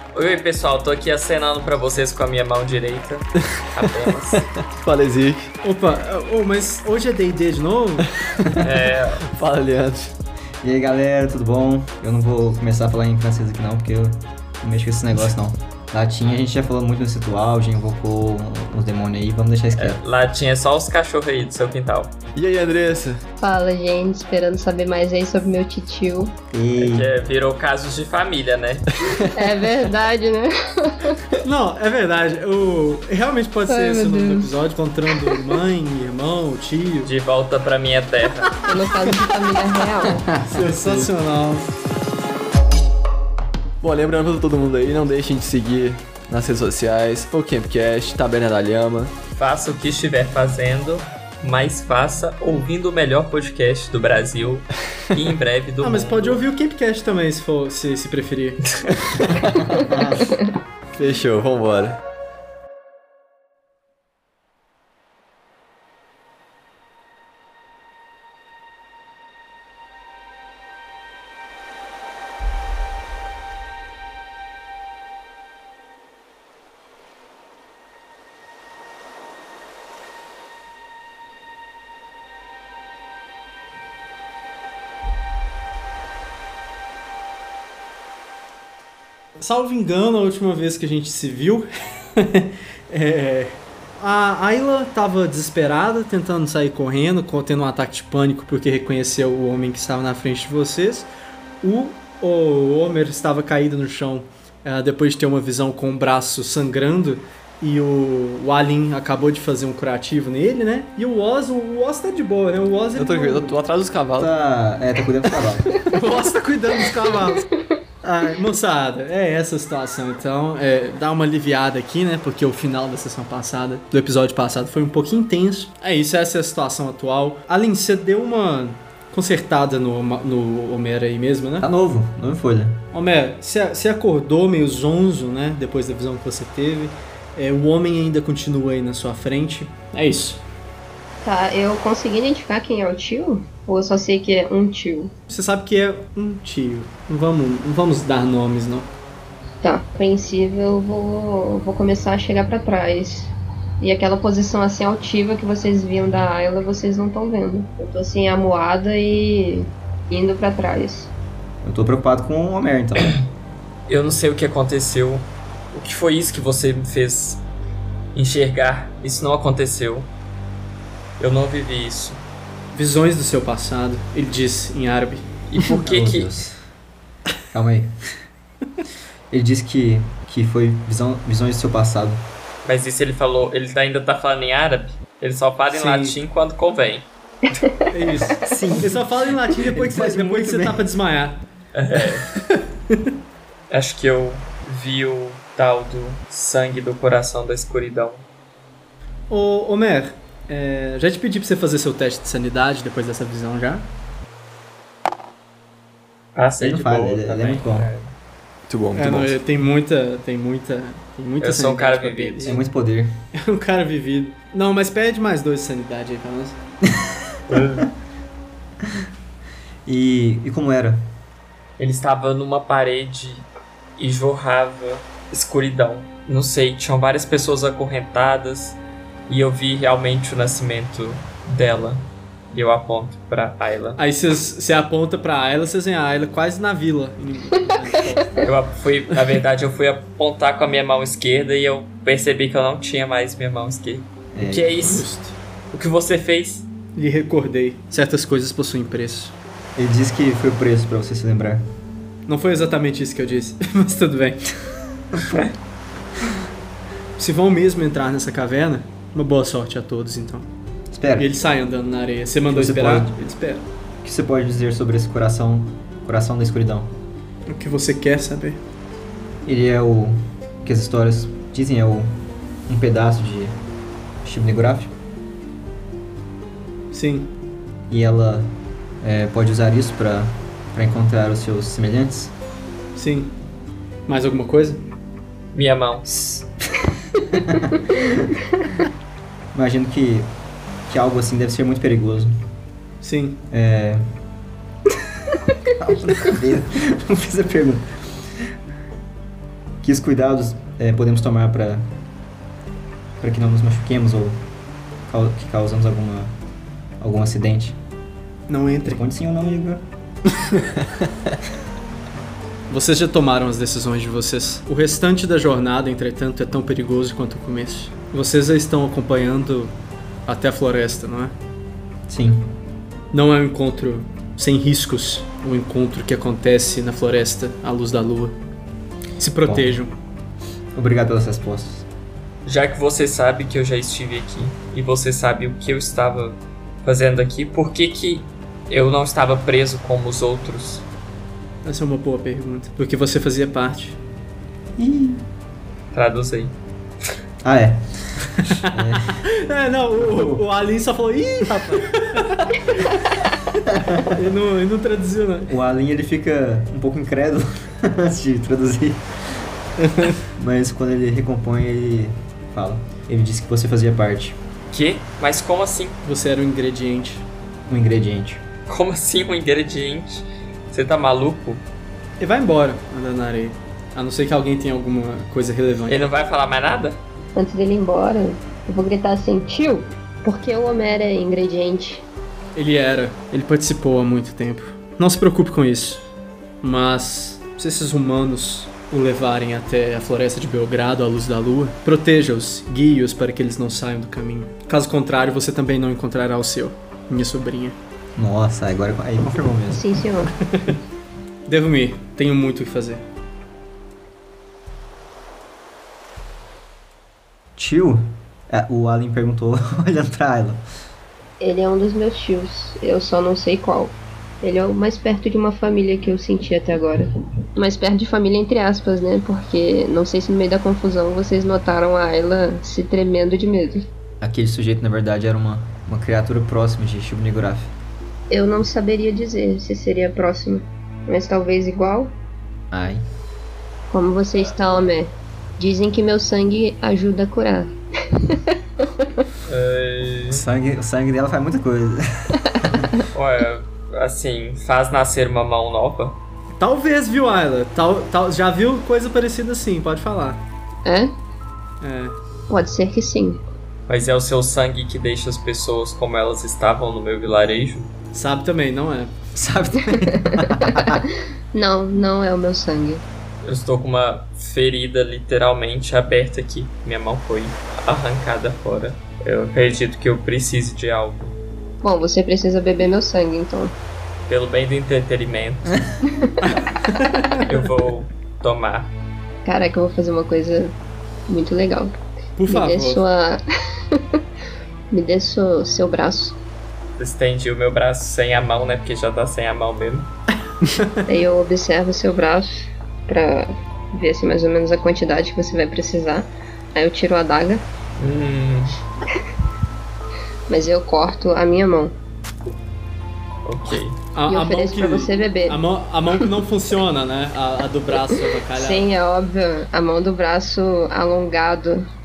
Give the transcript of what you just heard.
Oi, pessoal, tô aqui acenando pra vocês com a minha mão direita. Apenas. Fala, Zic. Opa, oh, mas hoje é D&D de novo? É, Fala, Leandro. E aí galera, tudo bom? Eu não vou começar a falar em francês aqui não, porque eu não mexo com esse negócio não. Latinha a gente já falou muito nesse ritual, já invocou uns demônios aí, vamos deixar isso quieto. lá tinha só os cachorros aí do seu quintal. E aí, Andressa? Fala, gente, esperando saber mais aí sobre meu titio. E Que é- virou casos de família, né? É verdade, né? Não, é verdade. O... Realmente pode Ai, ser esse o nome do episódio, encontrando mãe, irmão, tio. De volta pra minha terra. Tô no caso de família real. Sensacional. Bom, lembrando pra todo mundo aí, não deixem de seguir nas redes sociais, o Campcast, Taberna da Lhama. Faça o que estiver fazendo, mas faça ouvindo o melhor podcast do Brasil e em breve do Ah, mas mundo. pode ouvir o Campcast também, se, for, se, se preferir. Fechou, vambora. Salvo engano, a última vez que a gente se viu, é, a Ayla tava desesperada, tentando sair correndo, com- tendo um ataque de pânico porque reconheceu o homem que estava na frente de vocês. O, o Homer estava caído no chão eh, depois de ter uma visão com o braço sangrando. E o, o Alin acabou de fazer um curativo nele, né? E o Oz, o Oz tá de boa, né? O Oz ele Eu tô, não- eu tô atrás dos cavalos. tá, é, tá cuidando do cavalo. o Oz tá cuidando dos cavalos. Ai, moçada, é essa a situação. Então, é, dá uma aliviada aqui, né? Porque o final da sessão passada, do episódio passado, foi um pouquinho intenso. É isso, essa é a situação atual. Alin, você deu uma consertada no, no Homer aí mesmo, né? Tá novo, novo em folha. Homer, você você acordou meio zonzo, né? Depois da visão que você teve. É, o homem ainda continua aí na sua frente. É isso. Tá, eu consegui identificar quem é o tio? Ou eu só sei que é um tio? Você sabe que é um tio. Não vamos, não vamos dar nomes, não. Tá, princípio eu vou, vou começar a chegar pra trás. E aquela posição assim altiva que vocês viam da Ayla, vocês não estão vendo. Eu tô assim amuada e indo pra trás. Eu tô preocupado com o Homer, então. Eu não sei o que aconteceu. O que foi isso que você me fez enxergar? Isso não aconteceu. Eu não vivi isso. Visões do seu passado, ele disse em árabe. E por que Oh, que Deus. Calma aí. Ele disse que, que foi visão, visões do seu passado. Mas isso ele falou, ele ainda tá falando em árabe? Ele só fala em Sim. latim quando convém. É isso. Sim. Ele só fala em latim depois que, você, depois que você bem. tá pra desmaiar. Acho que eu vi o tal do sangue do coração da escuridão. Ô, Homer, é, já te pedi pra você fazer seu teste de sanidade depois dessa visão já? Passei Ele de não faz, boa ele- ele é muito bom. Muito bom, muito É, bom. não, tem muita, tem muita, tem muita Eu sou um cara vivido. É muito poder. É um cara vivido. Não, mas pede mais dois de sanidade aí pra nós. E, e como era? Ele estava numa parede e jorrava escuridão. Não sei, tinham várias pessoas acorrentadas e eu vi realmente o nascimento dela. E eu aponto pra Ayla. Aí vocês- você aponta pra Ayla, vocês veem a Ayla quase na vila. Eu fui, na verdade, eu fui apontar com a minha mão esquerda e eu percebi que eu não tinha mais minha mão esquerda. É, O que é isso? Justo. O que você fez? Lhe recordei. Certas coisas possuem preço. Ele disse que foi o preço pra você se lembrar. Não foi exatamente isso que eu disse, mas tudo bem. Se vão mesmo entrar nessa caverna, uma boa sorte a todos então. Espera, E ele sai andando na areia. Você mandou Você esperar? pode. Ele espera. o que você pode dizer sobre esse coração, coração da escuridão? O que você quer saber? Ele é o que as histórias dizem é o um pedaço de chip gráfico Sim. e ela é, pode usar isso pra para encontrar os seus semelhantes. Sim. Mais alguma coisa? Minha mão. Imagino que que algo assim deve ser muito perigoso. Sim. É, Calma na cadeira. Não fiz a pergunta. Que cuidados é, podemos tomar para para que não nos machuquemos ou que causamos alguma algum acidente? Não entre. Responde sim ou não, Igor. Vocês já tomaram as decisões de vocês. O restante da jornada, entretanto, é tão perigoso quanto o começo. Vocês estão acompanhando até a floresta, não é? Sim. Não é um encontro sem riscos, um encontro que acontece na floresta à luz da lua. Se protejam. Obrigado pelas respostas. Já que você sabe que eu já estive aqui e você sabe o que eu estava fazendo aqui, por que que eu não estava preso como os outros? Essa é uma boa pergunta. Porque você fazia parte. Traduz aí. Ah, é. É, não, o, o Alin só falou, ih, rapaz. ele, não, ele não traduziu, não. O Alin ele fica um pouco incrédulo antes de traduzir. Mas quando ele recompõe, ele fala. Ele disse que você fazia parte. Que? Mas como assim? Você era o ingrediente. Um ingrediente. Como assim um ingrediente? Você tá maluco? E vai embora andando na areia. A não ser que alguém tenha alguma coisa relevante. Ele não vai falar mais nada? Antes dele ir embora, eu vou gritar assim, tio, por que o Homero é ingrediente? Ele era. Ele participou há muito tempo. Não se preocupe com isso. Mas se esses humanos o levarem até a floresta de Belgrado à luz da lua, proteja-os, guie-os para que eles não saiam do caminho. Caso contrário, você também não encontrará o seu, minha sobrinha. Nossa, agora aí confirmou mesmo. Sim, senhor. Devo me ir, tenho muito o que fazer. Tio? É, o Alin perguntou, olhando pra ela. Ele é um dos meus tios, eu só não sei qual. Ele é o mais perto de uma família que eu senti até agora. Mais perto de família entre aspas, né? Porque não sei se no meio da confusão vocês notaram a Ayla se tremendo de medo. Aquele sujeito, na verdade, era uma, uma criatura próxima de Shubnigurath. Eu não saberia dizer se seria próximo, mas talvez igual. Ai. Como você está, Homer? Dizem que meu sangue ajuda a curar. O sangue, o sangue dela faz muita coisa. Ué, assim, faz nascer uma mão nova? Talvez, viu, Ayla? Tal, tal, já viu coisa parecida assim, pode falar. É? É. Pode ser que sim. Mas é o seu sangue que deixa as pessoas como elas estavam no meu vilarejo? Sabe também, não é? Sabe também? Não, não é o meu sangue. Eu estou com uma ferida literalmente aberta aqui. Minha mão foi arrancada fora. Eu acredito que eu precise de algo. Bom, você precisa beber meu sangue, então. Pelo bem do entretenimento, eu vou tomar. Caraca, eu vou fazer uma coisa muito legal. Por Me favor. dê sua. Me dê seu, seu braço. Estendi o meu braço sem a mão, né? Porque já tá sem a mão mesmo. Aí eu observo seu braço pra ver assim, mais ou menos a quantidade que você vai precisar. Aí eu tiro a adaga, Hum, mas eu corto a minha mão ok. A, e a mão ofereço que, pra você beber. a, mão, a mão que não funciona, né? A, a do braço avacalhado. Sim, é óbvio. A mão do braço alongado,